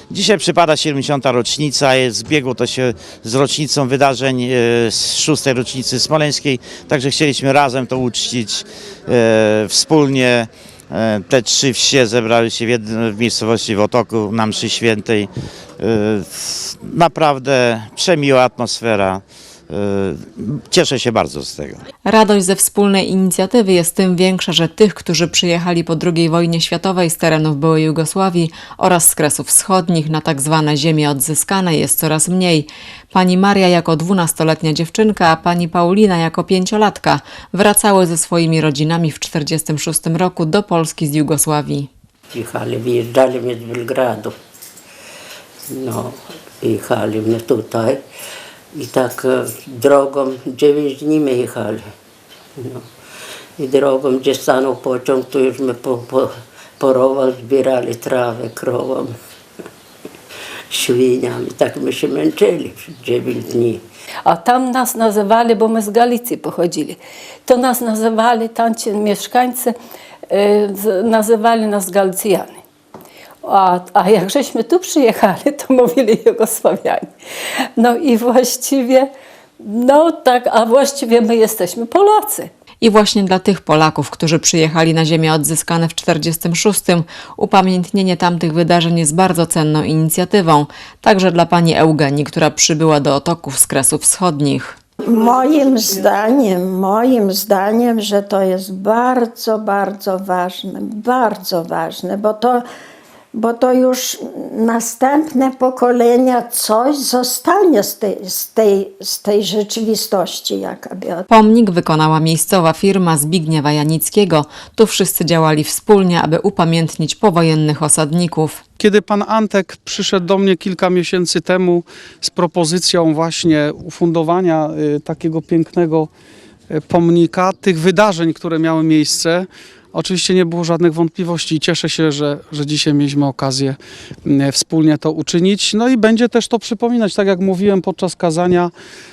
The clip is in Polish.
Dzisiaj przypada 70. rocznica, jest- zbiegło to się z rocznicą wydarzeń e, z szóstej rocznicy smoleńskiej, także chcieliśmy razem to uczcić e, wspólnie. E, Te trzy wsie zebrały się w, jednym, w miejscowości w Otoku na mszy świętej. E, Naprawdę przemiła atmosfera. E, Cieszę się bardzo z tego. Radość ze wspólnej inicjatywy jest tym większa, że tych, którzy przyjechali po II wojnie światowej z terenów byłej Jugosławii oraz z Kresów Wschodnich na tak zwane ziemie odzyskane jest coraz mniej. Pani Maria jako dwunastoletnia dziewczynka, a pani Paulina jako pięciolatka wracały ze swoimi rodzinami w 1946 roku do Polski z Jugosławii. Jechali, wyjeżdżali z Belgradu. No, jechali my tutaj. I tak e, drogą, dziewięć dni my jechali. No. I drogą, gdzie stanął pociąg, to już my po, po, po rowach zbierali trawę krowom, świniami. Tak my się męczyli przez dziewięć dni. A tam nas nazywali, bo my z Galicji pochodzili, to nas nazywali, tam ci mieszkańcy e, nazywali nas Galicjani. A, a jak żeśmy tu przyjechali, to mówili Jugosławianie. No i właściwie, no tak, a właściwie my jesteśmy Polacy. I właśnie dla tych Polaków, którzy przyjechali na ziemię odzyskane w 1946, upamiętnienie tamtych wydarzeń jest bardzo cenną inicjatywą. Także dla pani Eugenii, która przybyła do Otoków z Kresów Wschodnich. Moim zdaniem, moim zdaniem, że to jest bardzo, bardzo ważne, bardzo ważne, bo to, bo to już następne pokolenia coś zostanie z tej, z tej, z tej rzeczywistości, jaka była. Pomnik wykonała miejscowa firma Zbigniewa Janickiego. Tu wszyscy działali wspólnie, aby upamiętnić powojennych osadników. Kiedy pan Antek przyszedł do mnie kilka miesięcy temu z propozycją właśnie ufundowania y, takiego pięknego y, pomnika, tych wydarzeń, które miały miejsce, oczywiście nie było żadnych wątpliwości i cieszę się, że, że dzisiaj mieliśmy okazję y, wspólnie to uczynić. No i będzie też to przypominać, tak jak mówiłem podczas kazania